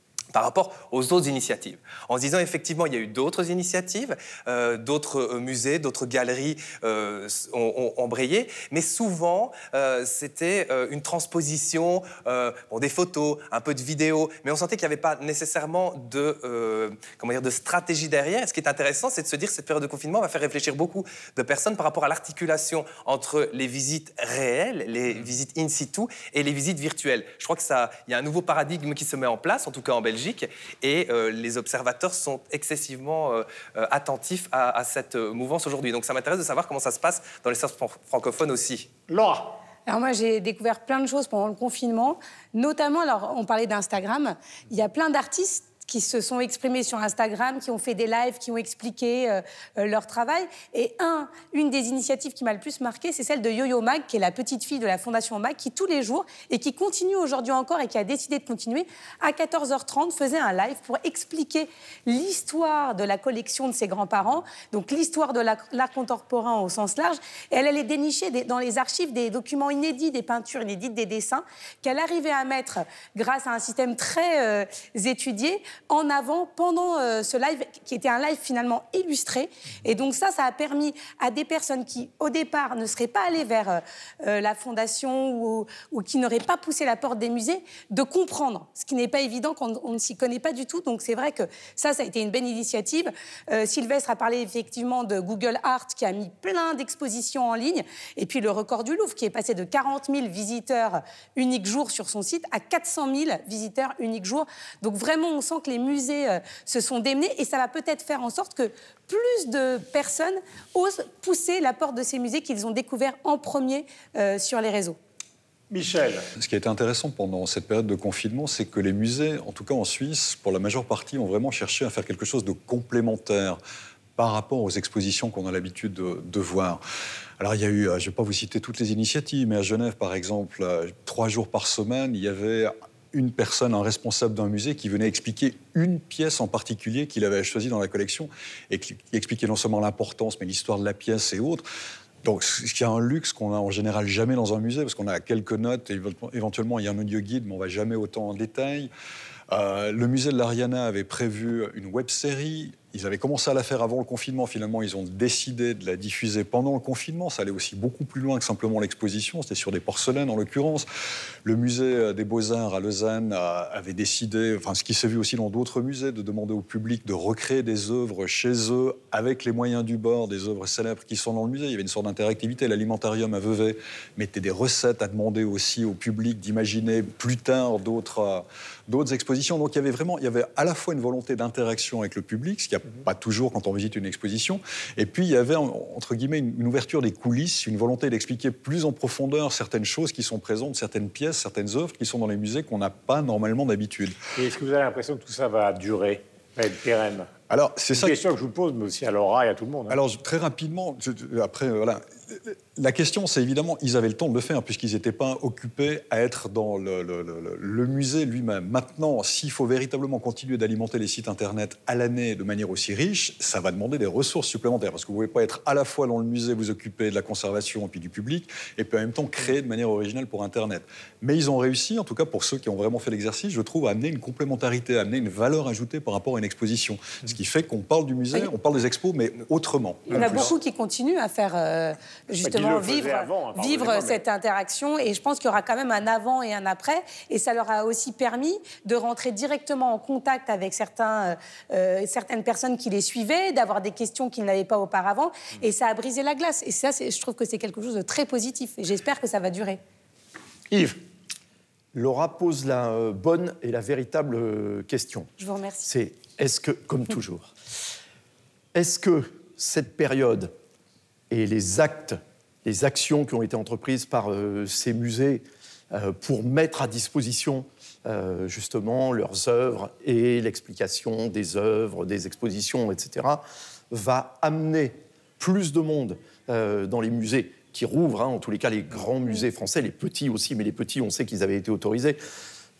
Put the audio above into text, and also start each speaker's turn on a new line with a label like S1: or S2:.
S1: par rapport aux autres initiatives. En se disant effectivement, il y a eu d'autres initiatives, euh, d'autres euh, musées, d'autres galeries euh, ont, ont, brillé, mais souvent c'était une transposition, bon, des photos, un peu de vidéos, mais on sentait qu'il n'y avait pas nécessairement de, comment dire, de stratégie derrière. Et ce qui est intéressant, c'est de se dire que cette période de confinement va faire réfléchir beaucoup de personnes par rapport à l'articulation entre les visites réelles, les visites in situ et les visites virtuelles. Je crois que ça, il y a un nouveau paradigme qui se met en place, en tout cas en Belgique et euh, les observateurs sont excessivement euh, euh, attentifs à, cette mouvance aujourd'hui. Donc ça m'intéresse de savoir comment ça se passe dans les sciences francophones aussi.
S2: Laura
S3: alors moi, j'ai découvert plein de choses pendant le confinement, notamment, alors on parlait d'Instagram, il y a plein d'artistes qui se sont exprimés sur Instagram, qui ont fait des lives, qui ont expliqué euh, euh, leur travail. Et un, une des initiatives qui m'a le plus marqué, c'est celle de Yo-Yo Mag, qui est la petite fille de la Fondation Mag, qui tous les jours, et qui continue aujourd'hui encore, et qui a décidé de continuer, à 14h30, faisait un live pour expliquer l'histoire de la collection de ses grands-parents, donc l'histoire de l'art contemporain au sens large. Et elle allait dénicher dans les archives des documents inédits, des peintures inédites, des dessins, qu'elle arrivait à mettre, grâce à un système très euh, étudié, en avant pendant euh, ce live, qui était un live finalement illustré. Et donc ça, ça a permis à des personnes qui, au départ, ne seraient pas allées vers euh, euh, la fondation ou, qui n'auraient pas poussé la porte des musées, de comprendre, ce qui n'est pas évident quand on, ne s'y connaît pas du tout. Donc c'est vrai que ça, ça a été une belle initiative. Sylvestre a parlé effectivement de Google Art, qui a mis plein d'expositions en ligne, et puis le record du Louvre, qui est passé de 40 000 visiteurs uniques jour sur son site à 400 000 visiteurs uniques jour. Donc vraiment, on sent que les musées euh, se sont démenés et ça va peut-être faire en sorte que plus de personnes osent pousser la porte de ces musées qu'ils ont découverts en premier euh, sur les réseaux.
S2: Michel.
S4: Ce qui a été intéressant pendant cette période de confinement, c'est que les musées, en tout cas en Suisse, pour la majeure partie, ont vraiment cherché à faire quelque chose de complémentaire par rapport aux expositions qu'on a l'habitude de, de, voir. Alors il y a eu, euh, je ne vais pas vous citer toutes les initiatives, mais à Genève par exemple, trois jours par semaine, il y avait une personne, un responsable d'un musée qui venait expliquer une pièce en particulier qu'il avait choisie dans la collection et qui expliquait non seulement l'importance, mais l'histoire de la pièce et autres. Donc, ce qui est un luxe qu'on a en général jamais dans un musée, parce qu'on a quelques notes, et éventuellement il y a un audio guide, mais on va jamais autant en détail. Euh, le musée de l'Ariana avait prévu une web série ils avaient commencé à la faire avant le confinement. Finalement, ils ont décidé de la diffuser pendant le confinement. Ça allait aussi beaucoup plus loin que simplement l'exposition. C'était sur des porcelaines, en l'occurrence. Le musée euh, des Beaux-Arts à Lausanne avait décidé, enfin, ce qui s'est vu aussi dans d'autres musées, de demander au public de recréer des œuvres chez eux avec les moyens du bord, des œuvres célèbres qui sont dans le musée. Il y avait une sorte d'interactivité. L'alimentarium à Vevey mettait des recettes à demander aussi au public d'imaginer plus tard d'autres d'autres expositions. Donc il y avait vraiment, il y avait à la fois une volonté d'interaction avec le public, ce qui a. pas toujours quand on visite une exposition, et puis il y avait entre guillemets une, ouverture des coulisses, une volonté d'expliquer plus en profondeur certaines choses qui sont présentes, certaines pièces, certaines œuvres qui sont dans les musées qu'on n'a pas normalement d'habitude.
S2: Et est-ce que vous avez l'impression que tout ça va durer, va être pérenne?
S4: Alors, c'est
S2: ça. Une question que je vous pose, mais aussi à Laura et à tout le monde. Hein.
S4: Alors, très rapidement, après, voilà, la question, c'est évidemment, ils avaient le temps de le faire puisqu'ils n'étaient pas occupés à être dans le, musée lui-même. Maintenant, s'il faut véritablement continuer d'alimenter les sites Internet à l'année de manière aussi riche, ça va demander des ressources supplémentaires parce que vous ne pouvez pas être à la fois dans le musée, vous occuper de la conservation et puis du public, et puis en même temps créer de manière originale pour Internet. Mais ils ont réussi, en tout cas pour ceux qui ont vraiment fait l'exercice, je trouve, à amener une complémentarité, à amener une valeur ajoutée par rapport à une exposition. Ce qui fait qu'on parle du musée, on parle des expos, mais autrement.
S3: Il y en a beaucoup qui continuent à faire euh, justement vivre, vivre cette interaction. Et je pense qu'il y aura quand même un avant et un après. Et ça leur a aussi permis de rentrer directement en contact avec certains, euh, euh, certaines personnes qui les suivaient, d'avoir des questions qu'ils n'avaient pas auparavant. Et ça a brisé la glace. Et ça, je trouve que c'est quelque chose de très positif. Et j'espère que ça va durer.
S2: Yves
S5: Laura pose la euh, bonne et la véritable question.
S3: Je vous remercie.
S5: C'est est-ce que, comme toujours, est-ce que cette période et les actes les actions qui ont été entreprises par euh, ces musées euh, pour mettre à disposition euh, justement leurs œuvres et l'explication des œuvres, des expositions, etc., va amener plus de monde dans les musées qui rouvrent, hein, en tous les cas les grands musées français, les petits aussi, mais les petits, on sait qu'ils avaient été autorisés.